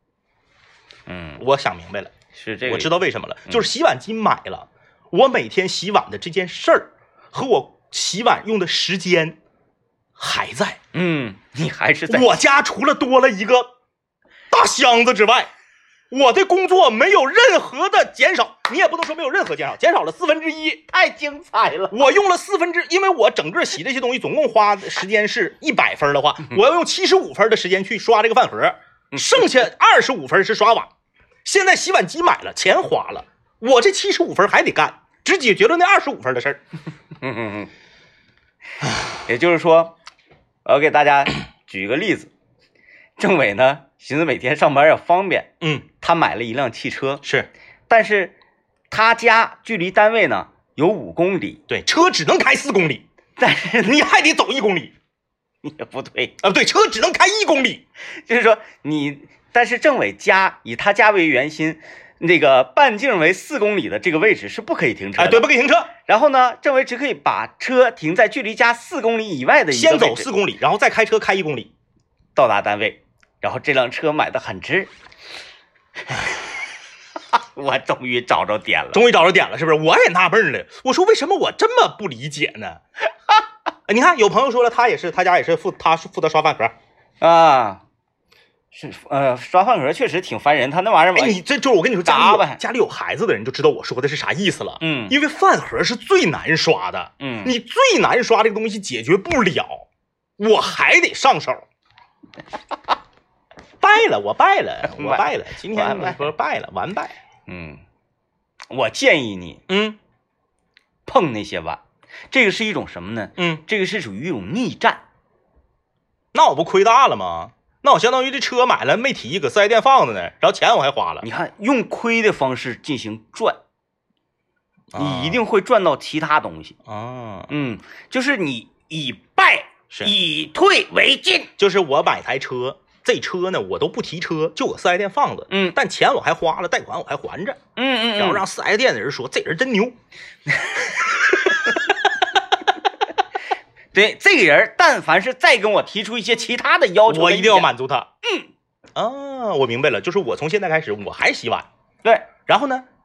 嗯，我想明白了，是这个，我知道为什么了，嗯就是洗碗机买了，我每天洗碗的这件事儿和我洗碗用的时间还在。嗯，你还是在我家除了多了一个大箱子之外，我的工作没有任何的减少，你也不能说没有任何减少，减少了四分之一。太精彩了。我用了四分之，因为我整个洗这些东西总共花的时间是一百分儿的话，嗯我要用七十五分儿的时间去刷这个饭盒，剩下二十五分儿是刷碗。现在洗碗机买了，钱花了，我这七十五分儿还得干，只解决了那二十五分儿的事儿。嗯嗯嗯。也就是说，我给大家举一个例子，政委呢寻思每天上班要方便，嗯，他买了一辆汽车，是但是他家距离单位呢有五公里，对，车只能开四公里， 但是你还得走一公里 也不对，啊、对，车只能开一公里。就是说你，但是政委家以他家为圆心。那个半径为四公里的这个位置是不可以停车哎，的，对，不给停车，然后呢，政委只可以把车停在距离家四公里以外的一个先走位置四公里，然后再开车开一公里。到达单位，然后这辆车买的很值。 我终于找着点了，终于找着点了，是不是？我也纳闷了，我说为什么我这么不理解呢？ 哎你看，有朋友说了，他也是，他家也是负，他是负责刷饭盒。啊，是呃，刷饭盒确实挺烦人，他那玩意儿吧哎，你这就是我跟你说，家打里扮有家里有孩子的人就知道我说的是啥意思了。嗯因为饭盒是最难刷的，嗯，你最难刷这个东西解决不了，我还得上 手。败了，我败了，我败了，今天完败说败了，完败。嗯，我建议你嗯碰那些碗，这个是一种什么呢？嗯，这个是属于一种逆战，那我不亏大了吗？那我相当于这车买了没提，搁四 S 店放着呢，然后钱我还花了。你看用亏的方式进行赚，你一啊定会赚到其他东西。啊，嗯，就是你以败是以退为进。就是我买台车，这车呢我都不提车，就搁四 S 店放着，嗯但钱我还花了，贷款我还还着，嗯然后让四 S 店的人说这人真牛，对这个人，但凡是再跟我提出一些其他的要求，我一定要。满足他。嗯，啊，我明白了，就是我从现在开始我还洗碗，对，然后呢，